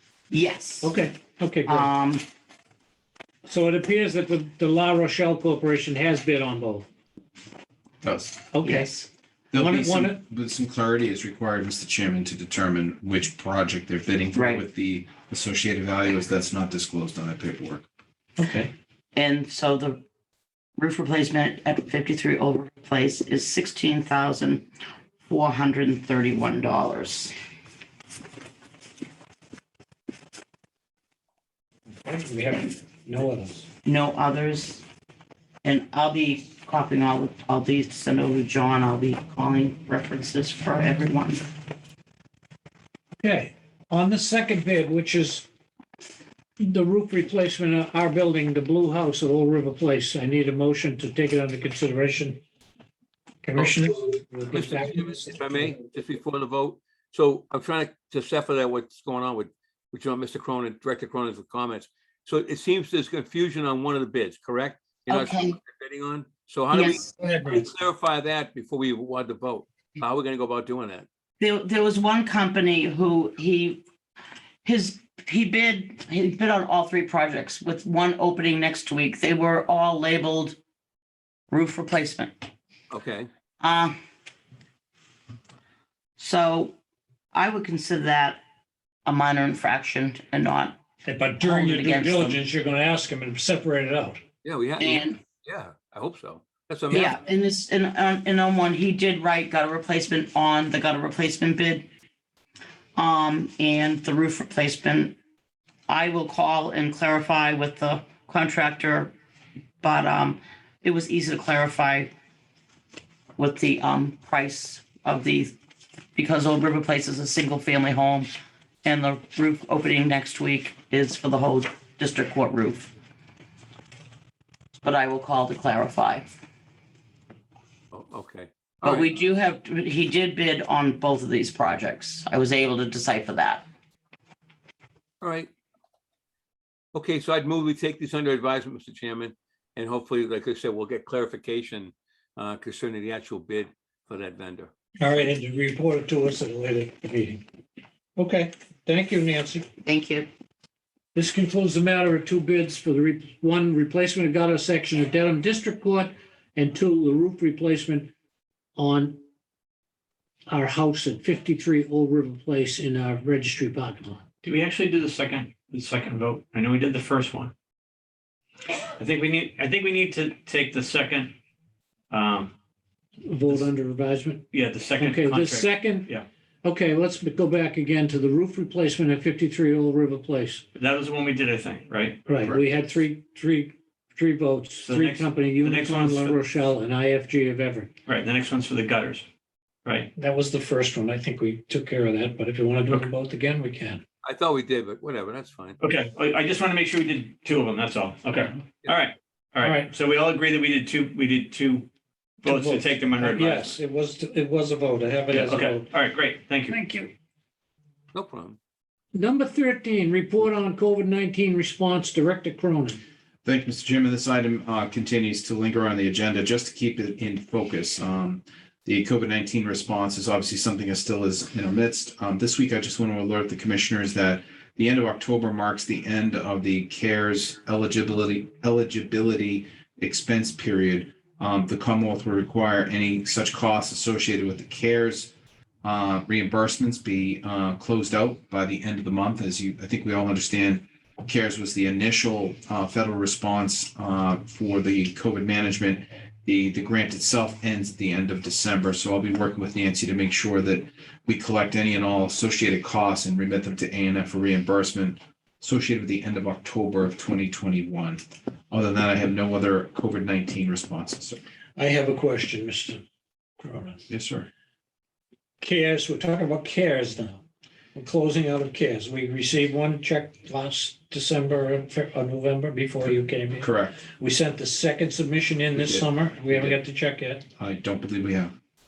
Yes. Okay, okay, great. Um, So it appears that the, the La Rochelle Corporation has bid on both. Does. Okay, yes. There'll One- be one- some, but some clarity is required, Mr. Chairman, to determine which project they're bidding for Right. with the associated values. That's not disclosed on that paperwork. okay. And so the roof replacement at fifty-three Old Place is sixteen thousand four hundred and thirty-one dollars. We have no others. No others. And I'll be copying all, of- all these to send over to John. I'll be calling references for everyone. Okay, on the second bid, which is the roof replacement of our building, the blue house at Old River Place, I need a motion to take it under consideration. Commissioner? we'll get back to this. Oh, If I may, just before the vote, so I'm trying to- to decipher that what's going on with, with you know, Mr. Cronin, Director Cronin's comments. So it seems there's confusion on one of the bids, correct? You're not sure Okay. what you're bidding on, so how do we- Yes, Go ahead, how do we Brad. clarify that before we want to vote? How are we gonna go about doing that? there, there was one company who he, his, he bid, he bid on all three projects with one opening next week. They were all labeled roof replacement. Okay, Uh, So I would consider that a minor infraction and not, But during your due Against them. diligence, you're gonna ask them and separate it out. yeah, we have, and, yeah, I hope so. That's what I'm yeah, asking. in this, in, on- in on one, he did write gutter replacement on the gutter replacement bid. Um, and the roof replacement, I will call and clarify with the contractor, but, um, it was easy to clarify with the, um, price of the, because Old River Place is a single-family home, and the roof opening next week is for the whole district court roof. But I will call to clarify. Oh, Okay. But All right. we do have, he did bid on both of these projects. I was able to decipher that. All right. Okay, so I'd move we take this under advisement, Mr. Chairman, and hopefully, like I said, we'll get clarification uh, concerning the actual bid for that vendor. All right, and you report it to us at a later meeting. Okay, thank you, Nancy. Thank you. This concludes the matter of two bids for the, re- one replacement of gutter section of Dedham District Court, and two, the roof replacement on our house at 53 Old River Place in our registry parking lot. Did we actually do the second, the second vote? I know we did the first one. I think we need, I think we need to take the second, um, Vote under advisement. yeah, the second Okay, the contract. second. Yeah. Okay, let's go back again to the roof replacement at 53 Old River Place. That was the one we did, I think, right? Right, we had three, three, three votes, The three next- company, next Unicron, one's La for- Rochelle, and IFG of Everett. Right, the next one's for the gutters, right? That was the first one. I think we took care of that, but if you want to do them both again, we can. I thought we did, but whatever, that's fine. Okay, I, I just want to make sure we did two of them, that's all. Okay, all right, all All right. right. So we all agree that we did two, we did two votes to votes. take them under Yes, advisement. it was, it was a vote. I have it Yeah, as a Okay, vote. all right, great, thank you. Thank you. No problem. Number 13, report on COVID-19 response, Director Cronin. Thank you, Mr. Chairman. This item uh, continues to linger on the agenda just to keep it in focus. Um, The COVID-19 response is obviously something that still is in our midst. Um, This week, I just want to alert the commissioners that the end of October marks the end of the CARES eligibility eligibility expense period. Um, The Commonwealth will require any such costs associated with the CARES uh, reimbursements be uh, closed out by the end of the month. As you, I think we all understand, CARES was the initial uh, federal response uh, for the COVID management. The, the grant itself ends at the end of December, so I'll be working with Nancy to make sure that we collect any and all associated costs and remit them to ANF for reimbursement associated with the end of October of 2021. Other than that, I have no other COVID-19 responses. sir. I have a question, Mr. Cronin. Yes, sir. CARES, we're talking about CARES now. We're closing out of CARES. We received one check last December and Fe- or November before you came in. Correct. We sent the second submission in We this did. summer. We We haven't did. got the check yet. I don't believe we have.